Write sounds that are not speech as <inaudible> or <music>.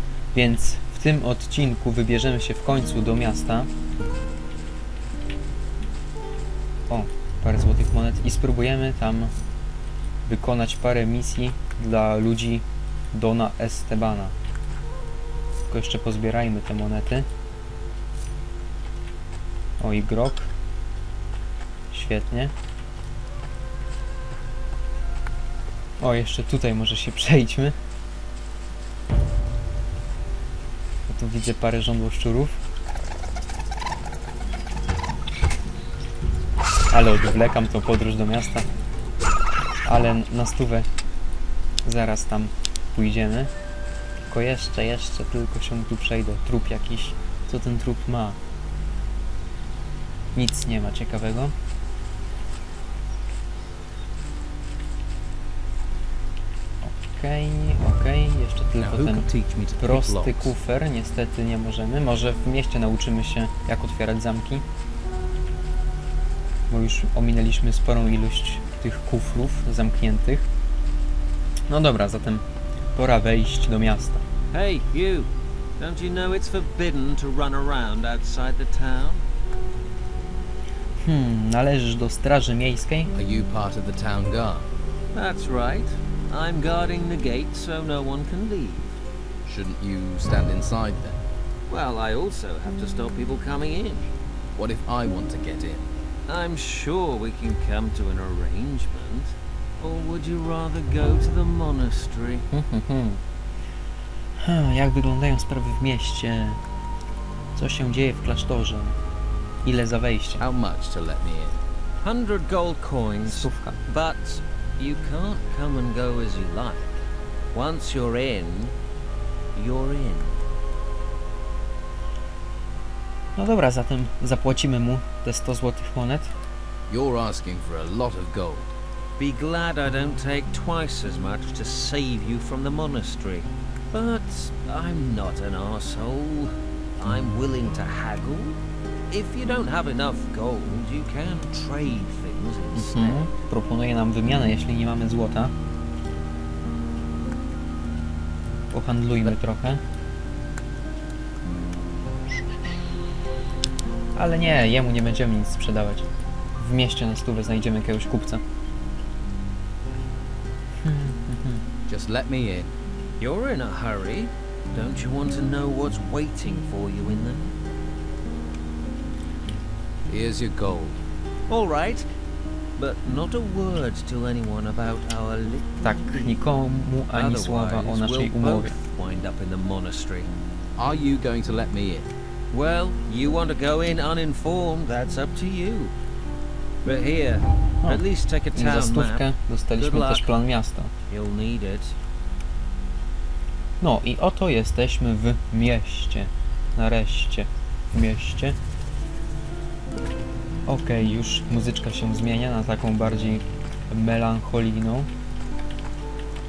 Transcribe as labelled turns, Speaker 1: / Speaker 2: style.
Speaker 1: Więc w tym odcinku wybierzemy się w końcu do miasta. O, parę złotych monet i spróbujemy tam wykonać parę misji dla ludzi Dona Estebana. Tylko jeszcze pozbierajmy te monety. O, i grog. Świetnie. O, jeszcze tutaj może się przejdźmy. Bo tu widzę parę żądłoszczurów. Ale odwlekam tą podróż do miasta. Ale na stówę zaraz tam pójdziemy. Tylko jeszcze, jeszcze tylko się tu przejdę. Trup jakiś. Co ten trup ma? Nic nie ma ciekawego. Okej, okej, jeszcze
Speaker 2: Now,
Speaker 1: tylko ten prosty kufer. Niestety nie możemy. Może w mieście nauczymy się, jak otwierać zamki. Bo już ominęliśmy sporą ilość tych kufrów zamkniętych. No dobra, zatem pora wejść do miasta.
Speaker 3: Hey, you! Don't you know it's forbidden to run around outside the town?
Speaker 1: Hmm, należysz do straży miejskiej?
Speaker 2: Are you part of the town guard?
Speaker 3: That's right. I'm guarding the gate so no one can leave.
Speaker 2: Shouldn't you stand inside then?
Speaker 3: Well, I also have to stop people coming in.
Speaker 2: What if I want to get in?
Speaker 3: I'm sure we can come to an arrangement. Or would you rather go to the monastery? <laughs>
Speaker 1: Hmm, Jak wyglądają sprawy w mieście? Co się dzieje w klasztorze? Ile za wejście?
Speaker 2: How much to let me in?
Speaker 3: Hundred gold coins,
Speaker 1: Stówka.
Speaker 3: but you can't come and go as you like. Once you're in, you're in.
Speaker 1: No dobra, zatem zapłacimy mu te 100 złotych monet.
Speaker 2: You're asking for a lot of gold.
Speaker 3: Be glad I don't take twice as much to save you from the monastery. But I'm not an asshole. I'm willing to haggle. If you don't have enough gold, you can trade instead.
Speaker 1: Mhm. Proponuje nam wymianę, jeśli nie mamy złota. Pohandlujmy trochę. Ale nie, jemu nie będziemy nic sprzedawać. W mieście na stówę znajdziemy jakiegoś kupca.
Speaker 2: Just let me in.
Speaker 3: You're in a hurry. Don't you want to know what's waiting for you in there?
Speaker 2: Here's your gold.
Speaker 3: All right.
Speaker 1: Tak, nikomu ani słowa o naszej umowie.
Speaker 3: wind up in the monastery.
Speaker 2: Are you going to let me in?
Speaker 3: Well, you want to go in uninformed, that's up to you. But here,
Speaker 1: O,
Speaker 3: at least take a town map.
Speaker 1: dostaliśmy też plan miasta.
Speaker 3: You'll need it.
Speaker 1: No i oto jesteśmy w mieście. Nareszcie w mieście. Okej, już muzyczka się zmienia na taką bardziej melancholijną.